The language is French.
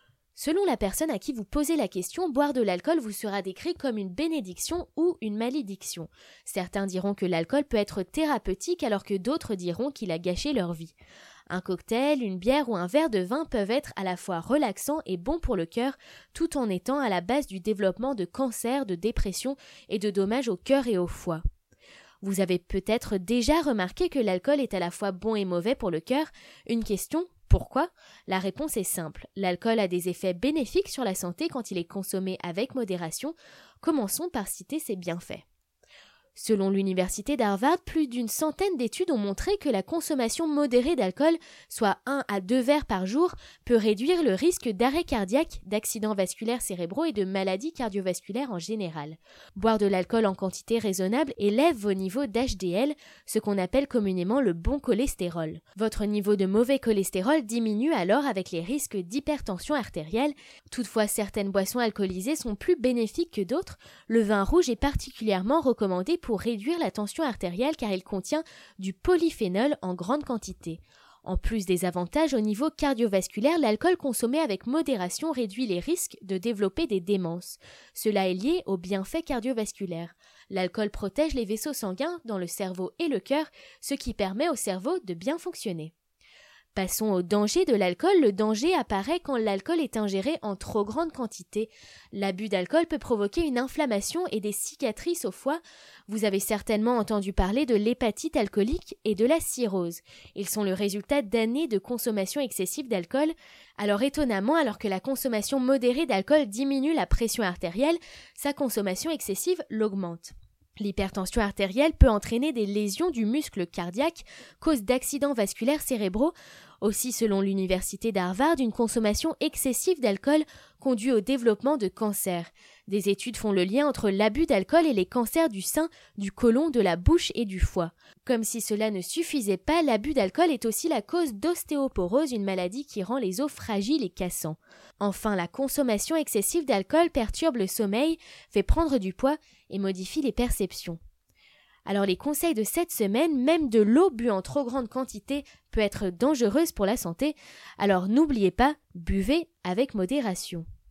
Selon la personne à qui vous posez la question, boire de l'alcool vous sera décrit comme une bénédiction ou une malédiction. Certains diront que l'alcool peut être thérapeutique alors que d'autres diront qu'il a gâché leur vie. Un cocktail, une bière ou un verre de vin peuvent être à la fois relaxants et bons pour le cœur, tout en étant à la base du développement de cancers, de dépression et de dommages au cœur et au foie. Vous avez peut-être déjà remarqué que l'alcool est à la fois bon et mauvais pour le cœur. Une question pourquoi? La réponse est simple. L'alcool a des effets bénéfiques sur la santé quand il est consommé avec modération. Commençons par citer ses bienfaits. Selon l'université d'Harvard, plus d'une centaine d'études ont montré que la consommation modérée d'alcool, soit 1 à 2 verres par jour, peut réduire le risque d'arrêt cardiaque, d'accidents vasculaires cérébraux et de maladies cardiovasculaires en général. Boire de l'alcool en quantité raisonnable élève vos niveaux d'HDL, ce qu'on appelle communément le bon cholestérol. Votre niveau de mauvais cholestérol diminue alors avec les risques d'hypertension artérielle. Toutefois, certaines boissons alcoolisées sont plus bénéfiques que d'autres. Le vin rouge est particulièrement recommandé pour réduire la tension artérielle car il contient du polyphénol en grande quantité. En plus des avantages au niveau cardiovasculaire, l'alcool consommé avec modération réduit les risques de développer des démences. Cela est lié aux bienfaits cardiovasculaires. L'alcool protège les vaisseaux sanguins dans le cerveau et le cœur, ce qui permet au cerveau de bien fonctionner. Passons au danger de l'alcool. Le danger apparaît quand l'alcool est ingéré en trop grande quantité. L'abus d'alcool peut provoquer une inflammation et des cicatrices au foie. Vous avez certainement entendu parler de l'hépatite alcoolique et de la cirrhose. Ils sont le résultat d'années de consommation excessive d'alcool. Alors étonnamment, alors que la consommation modérée d'alcool diminue la pression artérielle, sa consommation excessive l'augmente. L'hypertension artérielle peut entraîner des lésions du muscle cardiaque, cause d'accidents vasculaires cérébraux. Aussi, selon l'université d'Harvard, une consommation excessive d'alcool conduit au développement de cancers. Des études font le lien entre l'abus d'alcool et les cancers du sein, du côlon, de la bouche et du foie. Comme si cela ne suffisait pas, l'abus d'alcool est aussi la cause d'ostéoporose, une maladie qui rend les os fragiles et cassants. Enfin, la consommation excessive d'alcool perturbe le sommeil, fait prendre du poids et modifie les perceptions. Alors les conseils de cette semaine, même de l'eau bue en trop grande quantité peut être dangereuse pour la santé, alors n'oubliez pas, buvez avec modération.